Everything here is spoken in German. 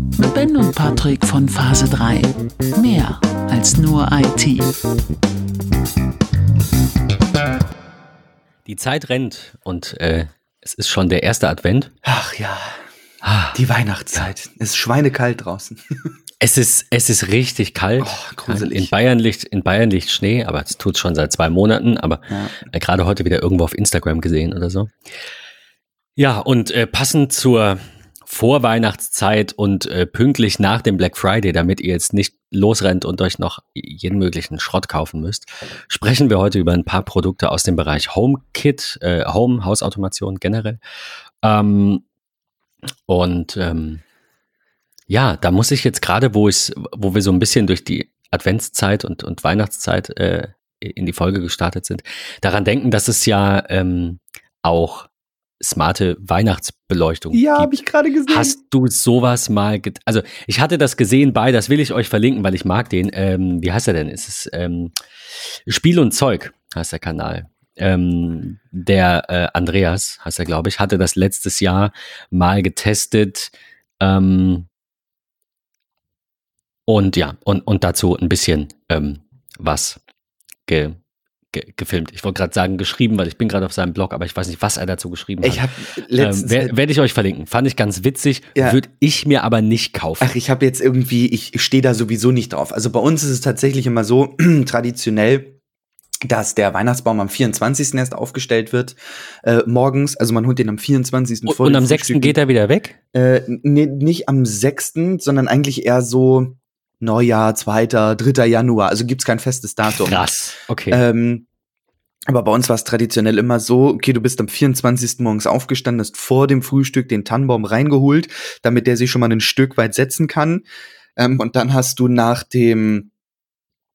Mit Ben und Patrick von Phase 3. Mehr als nur IT. Die Zeit rennt und äh, es ist schon der erste Advent. Ach ja, die Weihnachtszeit. Es ist schweinekalt draußen. Es ist, es ist richtig kalt. Oh, gruselig. In Bayern liegt, in Bayern liegt Schnee, aber es tut schon seit zwei Monaten, aber Ja. äh, gerade heute wieder irgendwo auf Instagram gesehen oder so. Ja, und äh, passend zur Vorweihnachtszeit und äh, pünktlich nach dem Black Friday, damit ihr jetzt nicht losrennt und euch noch jeden möglichen Schrott kaufen müsst, sprechen wir heute über ein paar Produkte aus dem Bereich HomeKit, äh, Home, Hausautomation generell. Ähm, und ähm, ja, da muss ich jetzt gerade, wo ich, wo wir so ein bisschen durch die Adventszeit und, und Weihnachtszeit äh, in die Folge gestartet sind, daran denken, dass es ja ähm, auch smarte Weihnachtsbeleuchtung Ja, habe ich gerade gesehen. Hast du sowas mal, get also ich hatte das gesehen bei, das will ich euch verlinken, weil ich mag den. Ähm, wie heißt er denn? Es ist ähm, Spiel und Zeug heißt der Kanal. Ähm, der äh, Andreas heißt er, glaube ich, hatte das letztes Jahr mal getestet. Ähm, und ja, und, und dazu ein bisschen ähm, was ge, ge, gefilmt. Ich wollte gerade sagen geschrieben, weil ich bin gerade auf seinem Blog, aber ich weiß nicht, was er dazu geschrieben ich hat. habe letztens. Ähm, Werde ich euch verlinken. Fand ich ganz witzig. Ja. Würde ich mir aber nicht kaufen. Ach, ich habe jetzt irgendwie, ich stehe da sowieso nicht drauf. Also bei uns ist es tatsächlich immer so traditionell, dass der Weihnachtsbaum am 24. erst aufgestellt wird, äh, morgens. Also man holt den am 24. und, vor und am 6. Frühstücken. geht er wieder weg? Äh, nee, nicht am 6., sondern eigentlich eher so Neujahr, 2., 3. Januar. Also gibt's kein festes Datum. Krass. Okay. Ähm, aber bei uns war es traditionell immer so, okay, du bist am 24. morgens aufgestanden, hast vor dem Frühstück den Tannenbaum reingeholt, damit der sich schon mal ein Stück weit setzen kann. Ähm, und dann hast du nach dem